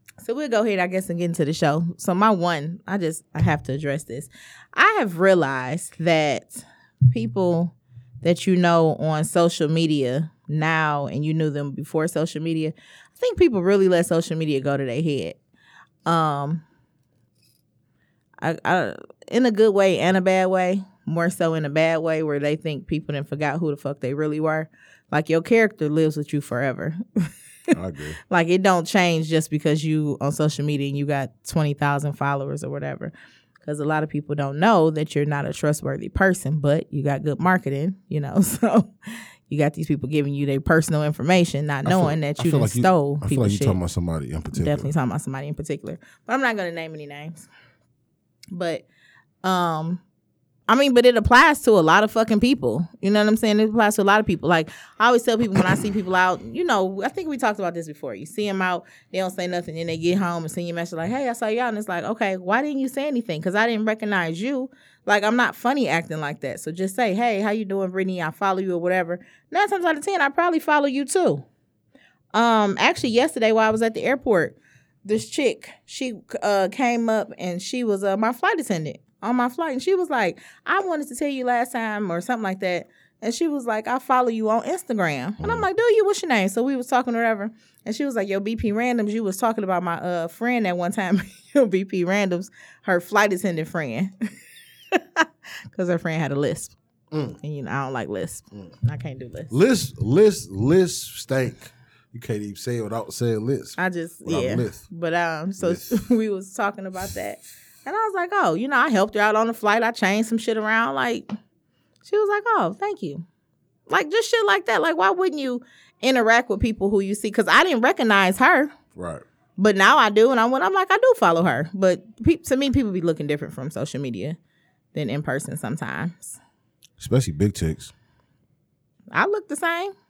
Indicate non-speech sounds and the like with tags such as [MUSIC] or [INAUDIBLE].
so we'll go ahead, I guess, and get into the show. So my one, I just I have to address this. I have realized that people that you know on social media now and you knew them before social media, I think people really let social media go to their head. Um I, I in a good way and a bad way, more so in a bad way where they think people didn't forgot who the fuck they really were. Like your character lives with you forever. [LAUGHS] I agree. like it don't change just because you on social media and you got 20,000 followers or whatever. Cuz a lot of people don't know that you're not a trustworthy person, but you got good marketing, you know. [LAUGHS] So you got these people giving you their personal information not I feel- knowing that I you feel done like you- stole I feel people's like you're shit. talking about somebody in particular. Definitely talking about somebody in particular. But I'm not gonna name any names. But um I mean, but it applies to a lot of fucking people. You know what I'm saying? It applies to a lot of people. Like I always tell people when I see people out, you know, I think we talked about this before. You see them out, they don't say nothing, then they get home and send you a message like, "Hey, I saw you out," and it's like, "Okay, why didn't you say anything? Because I didn't recognize you. Like I'm not funny acting like that. So just say, "Hey, how you doing, Brittany? I follow you or whatever." Nine times out of ten, I probably follow you too. Um, actually, yesterday while I was at the airport, this chick she uh came up and she was uh my flight attendant on my flight and she was like i wanted to tell you last time or something like that and she was like i follow you on instagram and i'm like do you what's your name so we was talking or whatever and she was like yo bp randoms you was talking about my uh friend at one time [LAUGHS] yo bp randoms her flight attendant friend [LAUGHS] because her friend had a lisp Mm. and you know i don't like lisp i can't do lisp List, list, list stank. You can't even say it without saying list. I just Without yeah. lift. But um, so Lift. [LAUGHS] we was talking about that, and I was like, oh, you know, I helped her out on the flight. I changed some shit around. Like, she was like, oh, thank you. Like just shit like that. Like, why wouldn't you interact with people who you see? Because I didn't recognize her, Right. but now I do, and I'm I'm like, I do follow her. But pe- to me, people be looking different from social media than in person sometimes. especially big chicks. I look the same.